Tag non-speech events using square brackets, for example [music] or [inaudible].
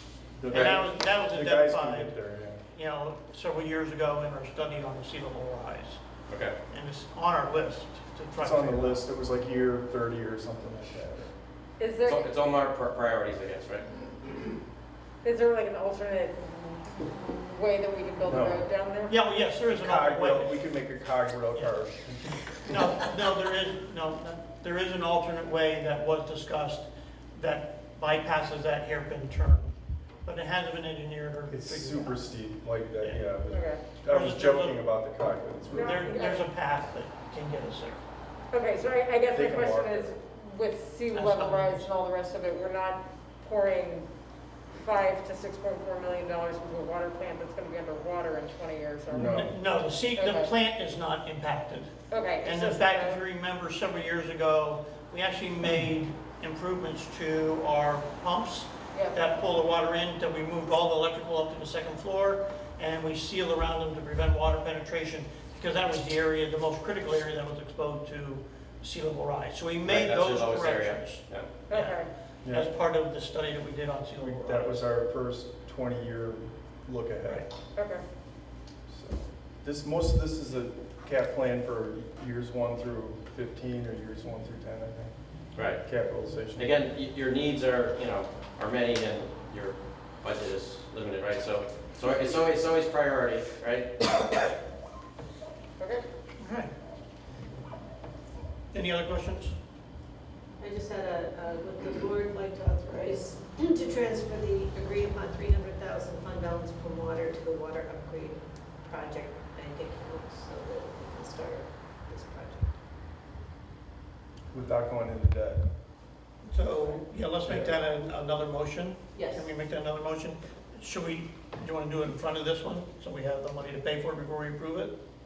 The, And that was, that was the guys identified. can get there. Yeah. you know, several years ago in our study on the sea level rise. Okay, And it's on our list to try to. It's on the figure out. list, it was like year thirty or something like that. Is it's, there, on- it's on our pri- priorities, I guess, right? is there like an alternate way that we could build a No. road down there? Yeah, well, yes, there is an alternate Cog rail, we way. can make a cog rail Yeah. car. No, no, there is, no, no, there is an alternate way that was discussed that bypasses that hairpin turn. But it hasn't been engineered or It's figured super out. steep, like that, Yeah. yeah. Okay, but I was joking about the cog, but it's really, There, there's a path that can get us there. okay, so I, I guess They my can question walk. is, with sea That's level fine. rise and all the rest of it, we're not pouring five to six point four million dollars into a water plant that's gonna be underwater in twenty years, are we? No. N- No, the sea, the Okay. plant is not impacted. Okay. And so- in fact, if you remember several years ago, we actually made improvements to our pumps Yeah, that pull the water in, that we moved all the electrical up to the second floor, and we sealed around them to prevent water penetration, because that was the area, the most critical area that was exposed to sea level rise. So we made Right, that's your those lowest area. corrections Yeah. okay, as yeah, part of the study that we did on sea we- level that rise. was our first twenty-year look ahead. okay. So, This, most of this is a cap plan for years one through fifteen or years one through ten, I Right. think, capitalization. Again, y- your needs are, you know, are many and your budget is limited, right? So, so it's always, it's always priority, right? Okay. Right. Any other questions? I just had a, a- would the board like to authorize [clears throat] to transfer the agreed upon three hundred thousand fund balance from water to the water upgrade project bank account so that we can start this project? Without going into debt. So, yeah, let's make that an- another motion. Yes. Can we make that another motion? Should we, do you want to do it in front of this one, so we have the money to pay for it before we approve it?